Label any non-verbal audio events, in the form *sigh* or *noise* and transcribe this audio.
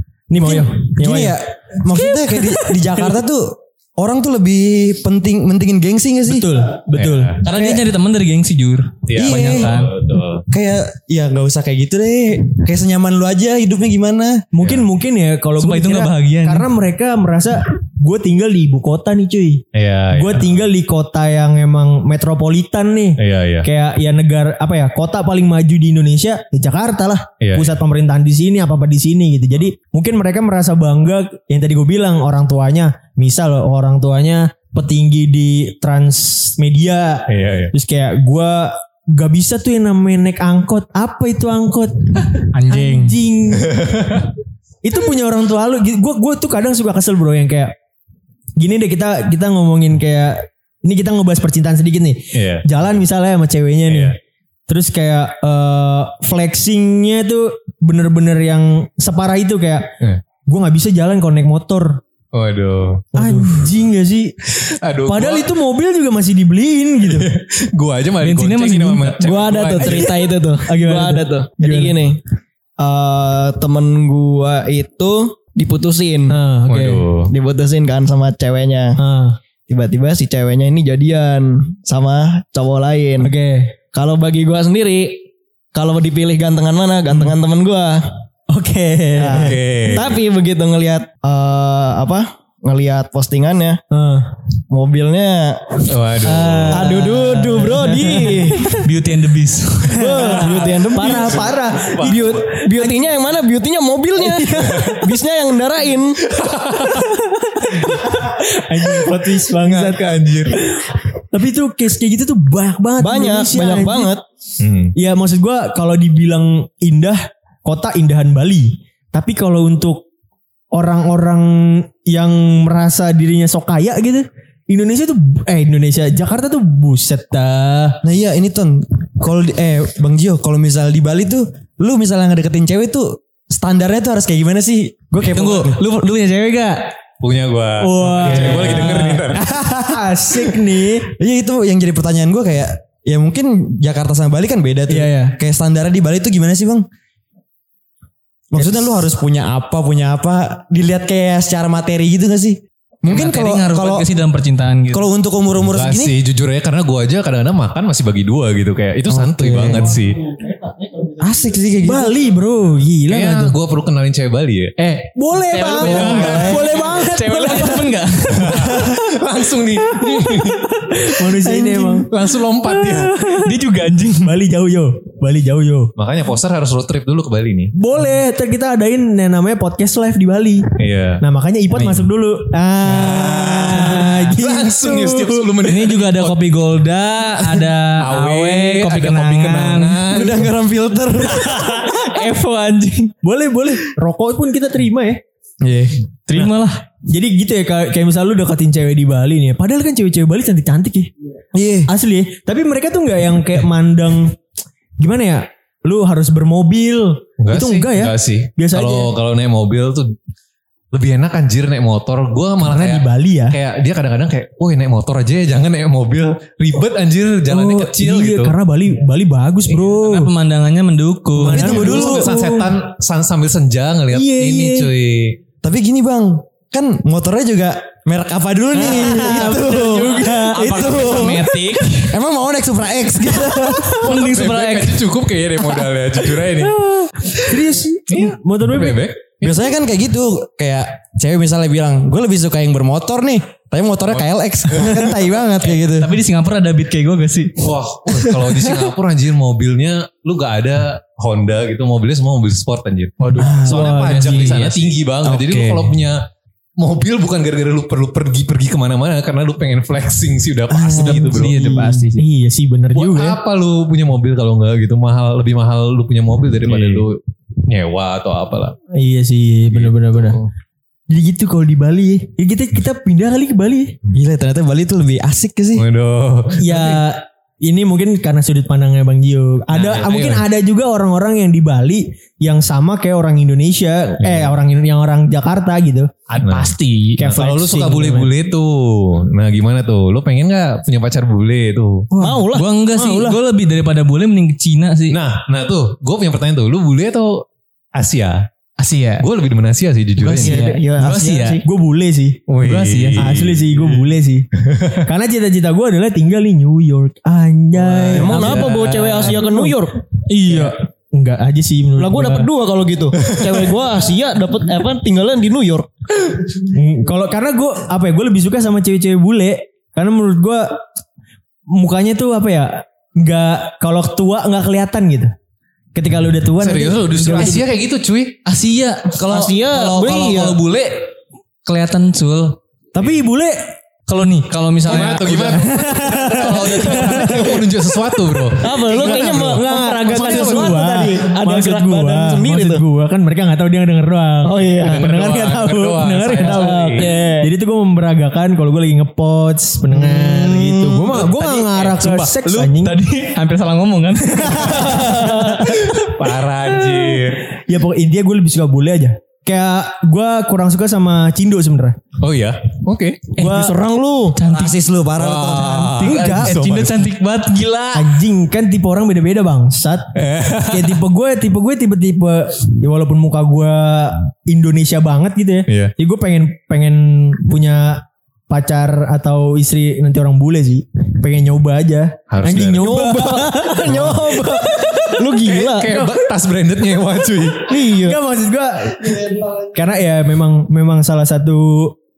nih mau ya Gini ya, maksudnya kayak di, di Jakarta tuh orang tuh lebih penting mentingin gengsi gak sih? betul betul Iya. Karena dia nyari teman dari gengsi jur. Iya. Kebanyakan. Betul. Kayak ya nggak usah kayak gitu deh. Kayak senyaman lu aja hidupnya gimana? mungkin mungkin ya kalau Iya. Sumpah gue itu dikira- nggak bahagia nih. karena mereka merasa gue tinggal di ibu kota nih cuy Iya. gue tinggal di kota yang emang metropolitan nih Iya iya. kayak ya negara apa ya kota paling maju di Indonesia ya Jakarta lah Iya, pusat pemerintahan di sini apa apa di sini gitu jadi mungkin mereka merasa bangga yang tadi gue bilang orang tuanya misal orang tuanya petinggi di transmedia Iya iya. terus kayak gue gak bisa tuh yang namanya naik angkot apa itu *laughs* angkot Anjing. anjing itu punya orang tua lu gue gue tuh kadang suka kesel bro yang kayak gini deh kita kita ngomongin kayak ini kita ngebahas percintaan sedikit nih Iya. jalan misalnya sama ceweknya nih. Iya. Terus kayak eh, flexingnya tuh bener-bener yang separah itu kayak Iya. gue nggak bisa jalan kalau naik motor. Waduh. Anjing gak sih? Aduh. Padahal itu mobil juga masih dibeliin gitu. *laughs* gue aja malah Bensinnya digoncengin masih sama muntah. cewek Gua ada gua tuh aja. cerita itu tuh. Ah, gimana Gua tuh? ada tuh. Jadi Gimana? gini. eh temen gua itu diputusin. Ah, oke. Waduh. Diputusin kan sama ceweknya. Ah, Tiba-tiba si ceweknya ini jadian sama cowok lain. oke. Kalau bagi gua sendiri, kalau dipilih gantengan mana, gantengan temen gua. Oke. Nah, Tapi begitu ngelihat eh, apa? Ngelihat postingannya, Ah. mobilnya Waduh. aduh dudu bro di Beauty and the *laughs* Beast. beauty and the parah parah Beauty- beauty-nya yang mana beauty-nya mobilnya bisnya yang ndarain Anjing plot twist bangsat anjir. Tapi itu case kayak gitu tuh banyak banget. di banyak Indonesia, banyak anjing. banget Hmm. Ya maksud gua kalau dibilang indah kota indahan Bali. Tapi kalau untuk orang-orang yang merasa dirinya sok kaya gitu. Indonesia tuh eh Indonesia Jakarta tuh buset dah. Nah iya ini ton. Kalau di- eh Bang Gio, kalau misal di Bali tuh lu misalnya ngedeketin cewek tuh standarnya tuh harus kayak gimana sih? Gue kayak Tunggu, lu, lu punya cewek gak? Punya gue. Wah. Cewek gue lagi denger nih. ntar. *laughs* Asik nih. Iya itu yang jadi pertanyaan gue kayak ya mungkin Jakarta sama Bali kan beda tuh. Iya, iya. Kayak standarnya di Bali tuh gimana sih bang? Maksudnya lu harus punya apa, punya apa? Dilihat kayak secara materi gitu gak sih? Mungkin Materi kalau ngaruh kalau banget sih dalam percintaan gitu. kalau untuk umur-umur Enggak segini, sih jujur ya karena gue aja kadang-kadang makan masih bagi dua gitu kayak itu santuy banget sih. asik sih kayak gitu. Bali bro, gila. Kayaknya gue perlu kenalin cewek Bali *laughs* ya. eh, Boleh Iya. Cewek lu banget. punya Boleh, banget. cewek lu punya temen gak? Langsung nih. Manusia ini emang. *laughs* Langsung lompat ya. dia. Dia juga anjing. Bali jauh yo. Bali jauh yo. Makanya poster harus road trip dulu ke Bali nih. Boleh, ntar kita adain yang namanya podcast live di Bali. Iya. Nah makanya Ipot masuk dulu. Ah, gitu. Langsung ya setiap 10 menit. Ini juga ada kopi Golda, ada Awe, kopi, ada kenangan. kopi kenangan. Udah garam filter. *laughs* Evo anjing. boleh, boleh. Rokok pun kita terima ya. Iya. Terima lah. Jadi gitu ya kayak kayak misal lu deketin cewek di Bali nih. Padahal kan cewek-cewek Bali cantik-cantik ya. Iya. Asli ya. Tapi mereka tuh nggak yang kayak mandang gimana ya? Lu harus bermobil. Enggak itu sih, enggak ya? Enggak sih. Biasa kalau aja. kalau naik mobil tuh lebih enak anjir naik motor. Gua malah Karena kayak di Bali ya. kayak dia kadang-kadang kayak, "Woi, naik motor aja ya, jangan naik mobil. Ribet anjir, jalannya Oh, kecil iya, gitu." Karena Bali Bali bagus, Bro. Karena pemandangannya mendukung. Pemandangan- Tunggu dulu sambil sunsetan san- sambil senja ngeliat Iya, ini iya. cuy. Tapi gini bang, kan motornya juga merek apa dulu Ah, nih? iya, itu. itu. Metik. Emang mau naik Supra X gitu. *laughs* Mending Supra X. Bebek aja cukup kayaknya deh modalnya jujur aja nih. Serius. Motor Bebek. bebek. Biasanya kan kayak gitu, kayak cewek misalnya bilang, gue lebih suka yang bermotor nih, tapi motornya KLX, kan tai banget kayak gitu. Tapi di Singapura ada beat kayak gue gak sih? Wah, wah, kalau di Singapura anjir mobilnya lu gak ada Honda gitu, mobilnya semua mobil sport anjir. Waduh, soalnya Wah, pajak di iya sana sih. tinggi banget. Jadi lu Oke. kalau punya mobil bukan gara-gara lu perlu pergi-pergi kemana-mana karena lu pengen flexing sih udah pasti gitu bro. Ah, Iya sih bener Buat juga. ya. apa lu punya mobil kalau enggak gitu mahal lebih mahal lu punya mobil daripada lu nyewa atau apalah. Iya sih bener-bener bener. Jadi gitu kalau di Bali ya. ya. Kita kita pindah kali ke Bali. Gila ternyata Bali tuh lebih asik sih. Iya. Waduh. Ya ini mungkin karena sudut pandangnya Bang Gio. Ada Nah, ayo. mungkin ada juga orang-orang yang di Bali yang sama kayak orang Indonesia, eh orang Indo- yang orang Jakarta gitu. Nah. Pasti. Nah, kalau lu suka bule-bule tuh, nah gimana tuh? Lu pengen nggak punya pacar bule tuh? Mau lah. Gue enggak sih. Gue lebih daripada bule mending ke Cina sih. Nah, nah tuh, gue punya pertanyaan tuh, lu bule atau Asia? Asia. Gue lebih demen Eh. Asia sih jujur. Gua aja. sih. Iya, Iya. iya, Gua sih ya. Gue bule sih. ya. Wih. Gua Asia sih. Asli sih gue bule sih. Karena cita-cita gue adalah tinggal di New York. Eh, Anjay. Emang Asia. kenapa bawa cewek Asia ke New York? Iya. Enggak aja sih menurut Lah gue gua. dapet dua kalau gitu. Cewek gue Asia dapet apa tinggalan di New York. Hmm, Kalau karena gue apa ya gue lebih suka sama cewek-cewek bule karena menurut gue mukanya tuh apa ya nggak kalau tua nggak kelihatan gitu. Ketika lu udah tua nanti- Serius lu justru Asia kayak gitu cuy. Oh, Asia. Kalau Asia, kalau bule kalau iya. kalau bule kelihatan sul. Tapi bule Kalau nih, kalau Gimana misalnya tuh *laughs* gimana? Kalau udah tiga menit, gua mau nunjuk sesuatu bro. Apa lu kayaknya mau memperagakan maksud sesuatu gua, tadi. Ada maksud gerak gua, badan sendiri maksud tuh. gua kan mereka nggak tahu dia denger doang. Oh iya. doang, pendengar nggak tahu, denger doang, pendengar nggak saya tahu. sorry. Oke. Jadi tuh gue memperagakan kalau gue lagi ngepots pendengar gitu. Gue mah gue nggak ngarah ke seks anjing. tadi hampir salah ngomong kan? Parah anjir. Ya pokoknya intinya gue lebih suka bule aja. Kayak gue kurang suka sama Cindo sebenarnya. Oh iya. Oke. Eh, diserang lu. Rasis lu parah lu tau. Ah, Enggak. Eh, Cina cantik banget gila. *laughs* Anjing kan tipe orang beda-beda bang. Sat. Kayak tipe gue, tipe gue tipe-tipe ya walaupun muka gue Indonesia banget gitu ya. Iya. Ya gue pengen pengen punya pacar atau istri nanti orang bule sih. Pengen nyoba aja. Harus Anjing dari- nyoba. *laughs* nyoba. Lu gila. Kayak ba- tas branded nyewa cuy. Iya. Enggak maksud gue. Karena ya memang memang salah satu